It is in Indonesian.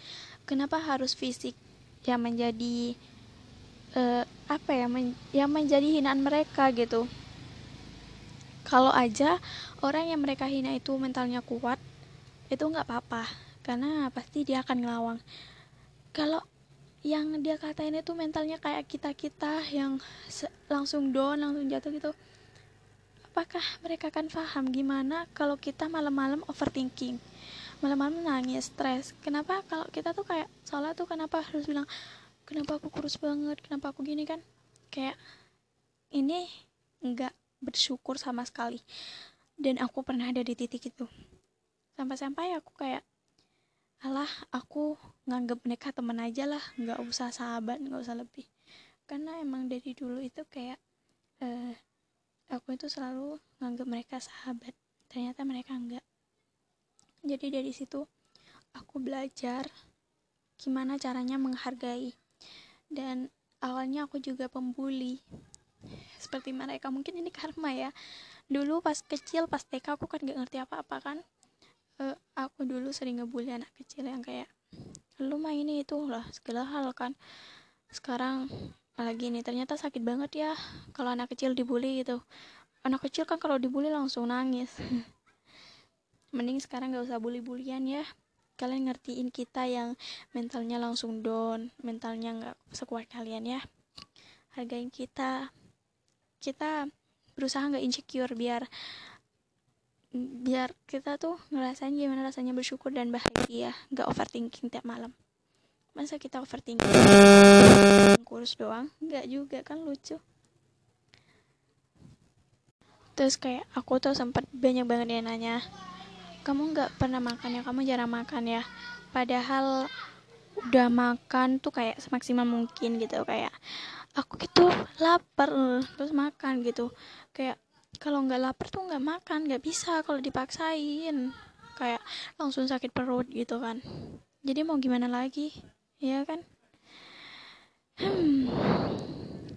Kenapa harus fisik yang menjadi uh, apa ya men yang menjadi hinaan mereka gitu? Kalau aja orang yang mereka hina itu mentalnya kuat itu nggak apa-apa karena pasti dia akan ngelawang. Kalau yang dia katain itu mentalnya kayak kita kita yang langsung down langsung jatuh gitu apakah mereka akan paham gimana kalau kita malam-malam overthinking? Malam-malam nangis stres. Kenapa kalau kita tuh kayak salah tuh kenapa harus bilang kenapa aku kurus banget? Kenapa aku gini? Kan kayak ini nggak bersyukur sama sekali. Dan aku pernah ada di titik itu. Sampai-sampai aku kayak alah aku nganggep mereka temen aja lah. Nggak usah sahabat nggak usah lebih. Karena emang dari dulu itu kayak uh, aku itu selalu nganggep mereka sahabat. Ternyata mereka enggak. Jadi dari situ aku belajar gimana caranya menghargai. Dan awalnya aku juga pembuli. Seperti mereka mungkin ini karma ya. Dulu pas kecil pas TK aku kan gak ngerti apa-apa kan. Uh, aku dulu sering ngebully anak kecil yang kayak lu mah ini itu lah segala hal kan. Sekarang lagi nih ternyata sakit banget ya kalau anak kecil dibully gitu. Anak kecil kan kalau dibully langsung nangis. Mending sekarang gak usah bully-bulian ya. Kalian ngertiin kita yang mentalnya langsung down mentalnya nggak sekuat kalian ya. Hargain kita. Kita berusaha nggak insecure biar biar kita tuh ngerasain gimana rasanya bersyukur dan bahagia nggak overthinking tiap malam masa kita overthinking? Kurus doang? Nggak juga kan lucu. Terus kayak aku tuh sempat banyak banget yang nanya kamu nggak pernah makan ya? Kamu jarang makan ya? Padahal udah makan tuh kayak semaksimal mungkin gitu kayak aku gitu lapar terus makan gitu. Kayak kalau nggak lapar tuh nggak makan nggak bisa kalau dipaksain. Kayak langsung sakit perut gitu kan. Jadi mau gimana lagi ya kan? Hmm.